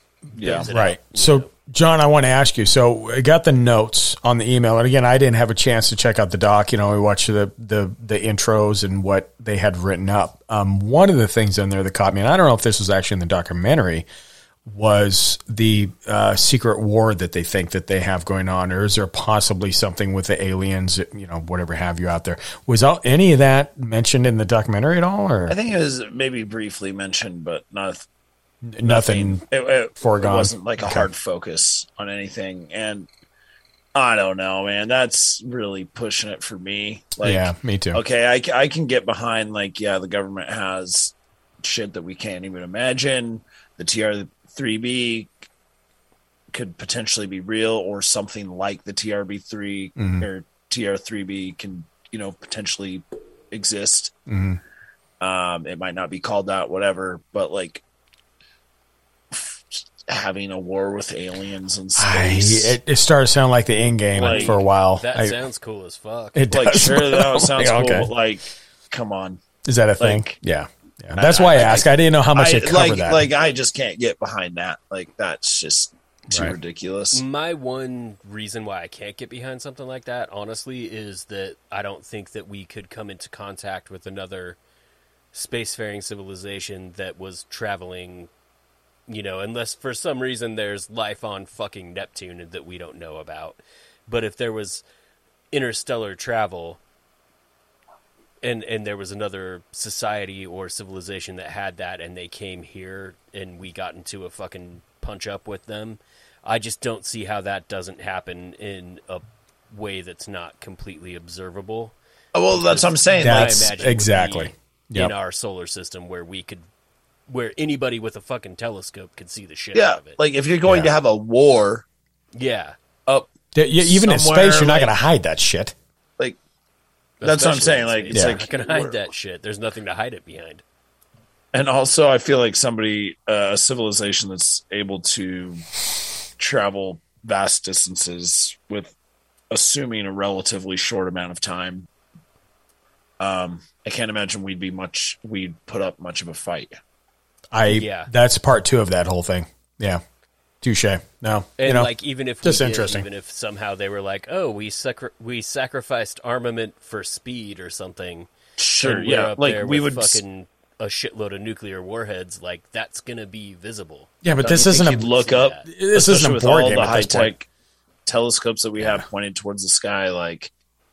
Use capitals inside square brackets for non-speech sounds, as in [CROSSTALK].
yeah. it Right. you So, know. John, I want to ask you. So, I got the notes on the email, and again, I didn't have a chance to check out the doc. You know, we watched the the the intros and what they had written up. Um, one of the things in there that caught me, and I don't know if this was actually in the documentary, was the uh, secret war that they think that they have going on, or is there possibly something with the aliens? You know, whatever have you out there. Was all, any of that mentioned in the documentary at all, or I think it was maybe briefly mentioned, but not nothing? It, it, Foregone. it wasn't like a Okay. hard focus on anything, and I don't know, man. That's really pushing it for me. Like, yeah, me too. okay, I, I can get behind like, yeah, the government has shit that we can't even imagine. The TR3B could potentially be real, or something like the TRB3 Mhm. or TR3B can, you know, potentially exist. Mhm. Um, it might not be called that, whatever, but like having a war with aliens in I, it, it started to sound like the end game Like, for a while. That I- sounds cool as fuck. It like does. sure that [LAUGHS] sounds cool. Okay. but, Like, come on. Is that a thing? Like- yeah. Yeah. That's why I, I- asked. I, didn't know how much I, it covered like, that. Like I just can't get behind that. Like that's just too Right. ridiculous. My one reason why I can't get behind something like that, honestly, is that I don't think that we could come into contact with another spacefaring civilization that was traveling, you know, unless for some reason there's life on fucking Neptune that we don't know about. But if there was interstellar travel and and there was another society or civilization that had that and they came here and we got into a fucking punch up with them i just don't see how that doesn't happen in a way that's not completely observable Oh, well, that's what I'm saying. I That's imagine exactly. Yep. in our solar system where we could where anybody with a fucking telescope could see the shit yeah, out of it like if you're going to have a war yeah up, Yeah, yeah, even in space, you're not going to hide that shit. Like that's what I'm saying. Like space. it's Yeah. like not gonna hide that shit there's nothing to hide it behind and also I feel like somebody uh, a civilization that's able to travel vast distances with assuming a relatively short amount of time. Um, I can't imagine we'd be much. We'd put up much of a fight. I Yeah. that's part two of that whole thing. Yeah, touche. No, And you know, like even if just we did, interesting. even if somehow they were like, "Oh, we sacri- we sacrificed armament for speed or something," Sure, yeah, up like there we with would. fucking a shitload of nuclear warheads, like that's gonna be visible. yeah, but this isn't a look up. that. this especially isn't a with board all game the high tech telescopes that we have pointed towards the sky. Like,